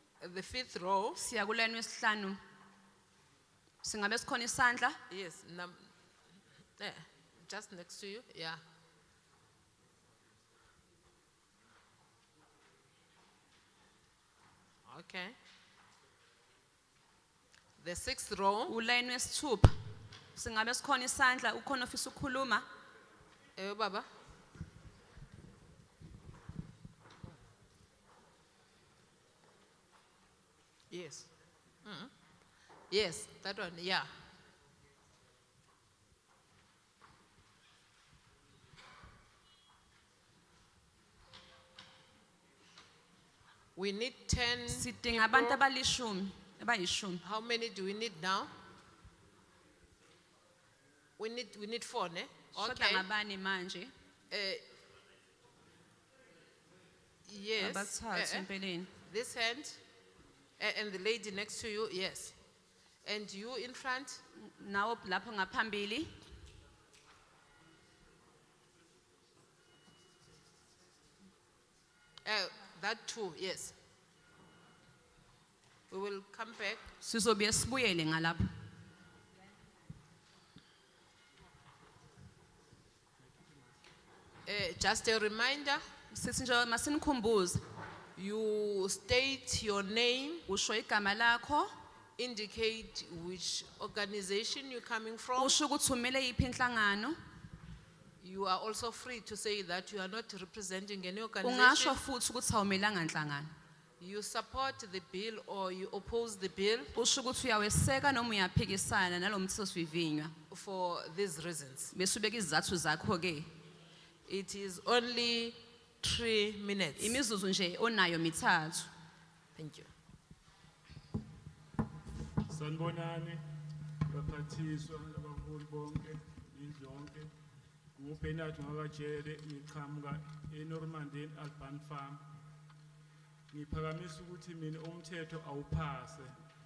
the fifth row. Siya kuline wesihlanu. Singabe sikhona isandla? Yes, num, eh, just next to you, yeah. Okay. The sixth row, Uline wesithupha. Singabe sikhona isandla ukhona ofisa ukukhuluma? eh, Baba. Yes. Mm. Yes, that one, yeah. We need ten, Sidinga abantu abalishumi, abayishumi. how many do we need now? We need, we need four, ne? Shoda Okay. ngabani manje? Eh, Yes. Abathathu eh, eh, empeleni. This hand, eh, and the lady next to you, yes. And you in front, Nawo lapho ngaphambili. eh, that too, yes. We will come back. Sizobuye sibuyele ngalapho. Eh, Just a reminder, Sithi nje masinikhumbuze you state your name, usho igama lakho, indicate which organization you're coming from. usho ukuthi umele yiphi inhlangano. You are also free to say that you are not representing any Ungasho organization. futhi ukuthi awumelanga inhlangano. You support the bill or you oppose the bill Usho ukuthi uyaweseka noma uyaphikisana nalomthethosivivinywa. for these reasons. Bese ubeka izathu zakho ke. It is only three minutes. Imizuzu nje onayo mithathu. Thank you. Sanibonani baphathiswa abaholi bonke indlonke nguBenard Ngakajele ngiqhamuka eNormandy Alban Farm ngiphakamisa ukuthi mina umthetho awuphase